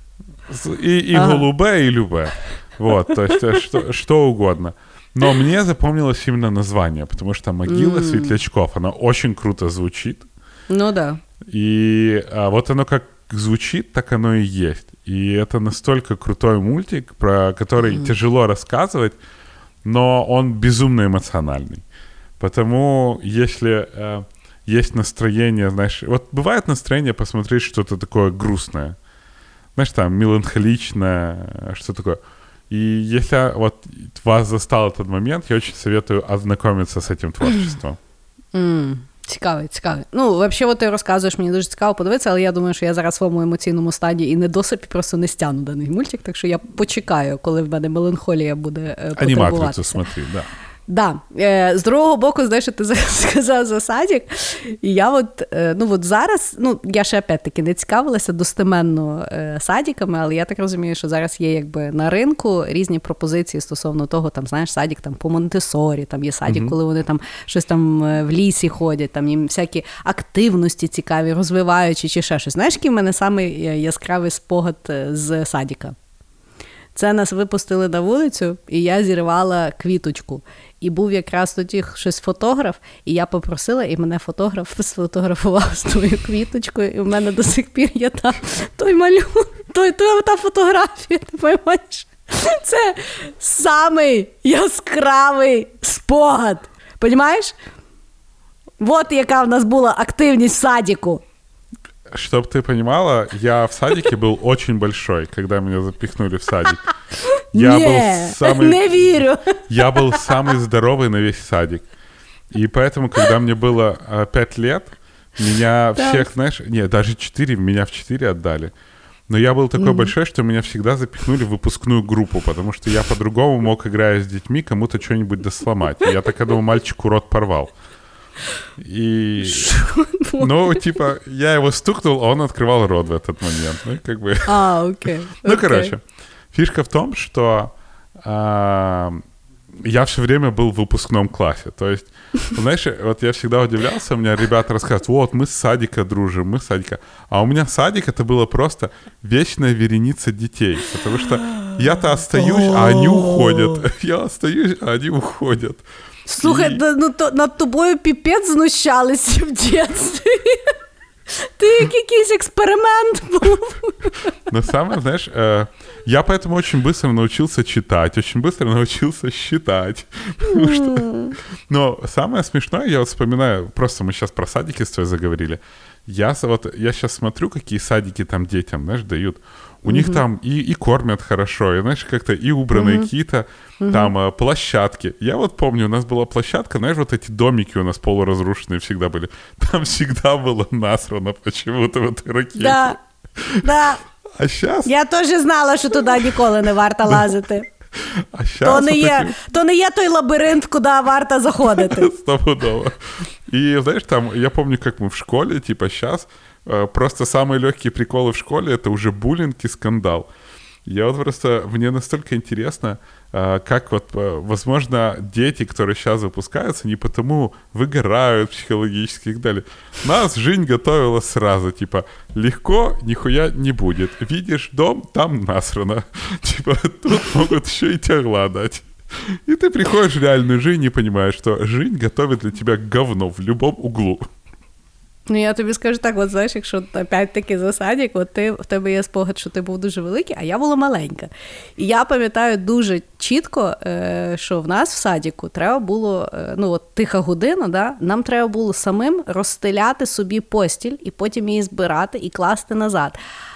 И, и Ага. голубе, и любе. Вот, то есть э, что, что угодно. Но мне запомнилось именно название, потому что «Могила светлячков», она очень круто звучит. Ну да. И а, вот оно как звучит, так оно и есть. И это настолько крутой мультик, про который тяжело рассказывать, но он безумно эмоциональный. Потому если э, есть настроение, знаешь, вот бывает настроение посмотреть что-то такое грустное, знаешь, там меланхоличное, э, что такое. И если вот вас застал этот момент, я очень советую ознакомиться с этим творчеством. М, Цікавий, цікавий. Ну, взагалі, от ти розказуєш, мені дуже цікаво подивитися, але я думаю, що я зараз в своєму емоційному стані і недосипі просто не стягну даний мультик, так що я почекаю, коли в мене меланхолія буде Аниматрицу потребуватися. смотри, да. Да. Е, з другого боку, знаєш, що ти сказав за садик. І я от, е, ну от зараз, ну я ще опять-таки не цікавилася достеменно е, садиками, але я так розумію, що зараз є якби на ринку різні пропозиції стосовно того, там, знаєш, садик там по Монтесорі, там є садик, коли вони там щось там в лісі ходять, там їм всякі активності цікаві, розвиваючі чи ще щось. Знаєш, який в мене самий яскравий спогад з садика? Це нас випустили на вулицю, і я зірвала квіточку. І був якраз тоді щось фотограф, і я попросила, і мене фотограф сфотографував з тою квіточкою, і в мене до сих пір є та, той малюнок, той, той, та фотографія, ти розумієш? Це самий яскравий спогад. Понімаєш? От яка в нас була активність в садіку. Чтоб ты понимала, я в садике был очень большой, когда меня запихнули в садик. Я Ні, был самый, не вірю. я был самый здоровый на весь садик. И поэтому, когда мне было 5 лет, меня Так. всех, знаешь, нет, даже 4, меня в 4 отдали. Но я был такой большой, что меня всегда запихнули в выпускную группу, потому что я по-другому мог, играя с детьми, кому-то что-нибудь досломать. Я так я думал, мальчику рот порвал. И, ну, типа, я его стукнул, а он открывал рот в этот момент. Ну, как бы... А, окей. Ну, короче, фишка в том, что а, я все время был в выпускном классе. То есть, знаешь, вот я всегда удивлялся, у меня ребята рассказывают, вот, мы с садика дружим, мы с садика. А у меня садик это было просто вечная вереница детей. Потому что я-то остаюсь, а они уходят. Я остаюсь, а они уходят. Слухай, і... ну то над тобою піпець знущалися в дитинстві. Ти як якийсь експеримент був. Ну самое, знаешь, э, я поэтому очень быстро научился читать, очень быстро научился считать. Mm. Что... Но самое смешное, я вот вспоминаю, просто мы сейчас про садики с тобой заговорили. Я вот я сейчас смотрю, какие садики там детям, знаешь, дают. У mm-hmm. них там и, и кормят хорошо, и, знаешь, как-то и убранные mm-hmm. какие-то mm-hmm. там э, площадки. Я вот помню, у нас была площадка, знаешь, вот эти домики у нас полуразрушенные всегда были. Там всегда было насрано почему-то в этой ракете. Да, да. А сейчас... Я теж знала, что туди ніколи не варто лазити. А то, не є, то не є той лабіринт, куди варто заходити. Стопудово. І знаєш, там, я пам'ятаю, як ми в школі, типа, зараз. Щас... просто самые легкие приколы в школе это уже буллинг и скандал. Я вот просто, мне настолько интересно, э, как вот, э, возможно, дети, которые сейчас выпускаются, не потому выгорают психологически и так далее. Нас жизнь готовила сразу, типа, легко, нихуя не будет. Видишь дом, там насрано. Типа, тут могут еще и тягла дать. И ты приходишь в реальную жизнь и понимаешь, что жизнь готовит для тебя говно в любом углу. Ну, я тобі скажу так: от знаєш, якщо опять-таки за садик, от ти в тебе є спогад, що ти був дуже великий, а я була маленька. І я пам'ятаю дуже чітко, е, що в нас в садіку треба було е, ну от тиха година, да, нам треба було самим розстеляти собі постіль і потім її збирати і класти назад.